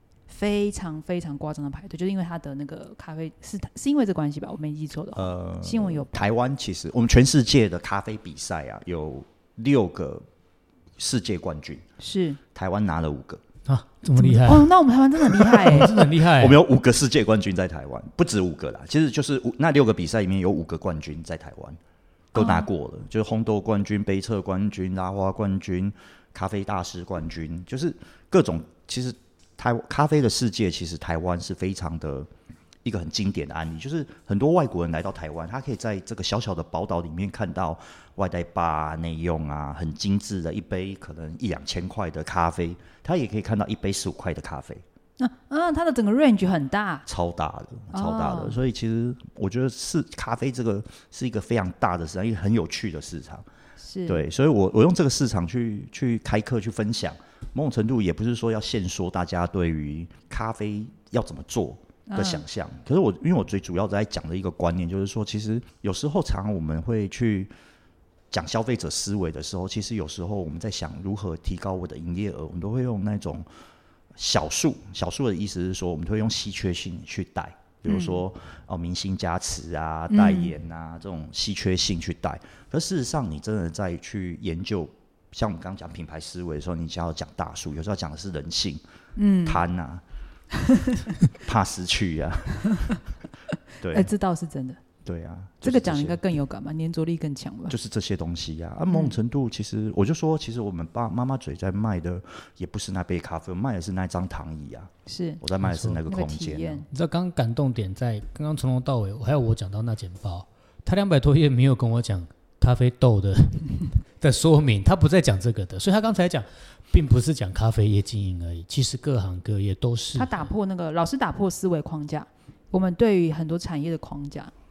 非常非常夸张的排队，就是因为他的那个咖啡是他是因为这关系吧？我没记错的话，呃，新闻有报台湾其实我们全世界的咖啡比赛啊，有六个世界冠军，是台湾拿了五个。啊，这么厉害，哦，那我们台湾真的很厉害哎、真的很厉害、我们有五个世界冠军在台湾，不止五个啦，其实就是五那六个比赛里面有五个冠军在台湾都拿过了，哦就是烘豆冠军、杯测冠军、拉花冠军、咖啡大师冠军，就是各种其实台咖啡的世界，其实台湾是非常的一个很经典的案例，就是很多外国人来到台湾，他可以在这个小小的宝岛里面看到外带吧、内用啊，很精致的一杯可能一两千块的咖啡，他也可以看到一杯十五块的咖啡， 那啊，它的整个 range 很大，超大的，超大的。哦所以其实我觉得是咖啡这个是一个非常大的市场，一个很有趣的市场。是，对，所以我我用这个市场去去开课去分享，某种程度也不是说要限缩大家对于咖啡要怎么做的想象。可是我因为我最主要在讲的一个观念就是说，其实有时候常常我们会去讲消费者思维的时候，其实有时候我们在想如何提高我的营业额，我们都会用那种小数。小数的意思是说，我们都会用稀缺性去带。比如说，嗯哦，明星加持啊、代言啊、这种稀缺性去带，可事实上，你真的在去研究，像我们刚刚讲品牌思维的时候，你只要讲大数，有时候讲的是人性，嗯，贪 啊，怕失去啊，对、哎，这倒是真的。对啊，这就是个讲些应该更有感吧，粘着力更强吧？嗯就是这些东西呀、啊。某种程度，其实我就说，其实我们爸妈妈嘴在卖的也不是那杯咖啡，我卖的是那张躺椅啊，是我在卖的是那个那个空体间啊、验，你知道刚刚感动点在刚刚从头到尾，还有我讲到那简报，他两百多页没有跟我讲咖啡豆的 的说明，他不再讲这个的，所以他刚才讲，并不是讲咖啡业经营而已，其实各行各业都是他打破那个老师打破思维框架，我们对于很多产业的框架，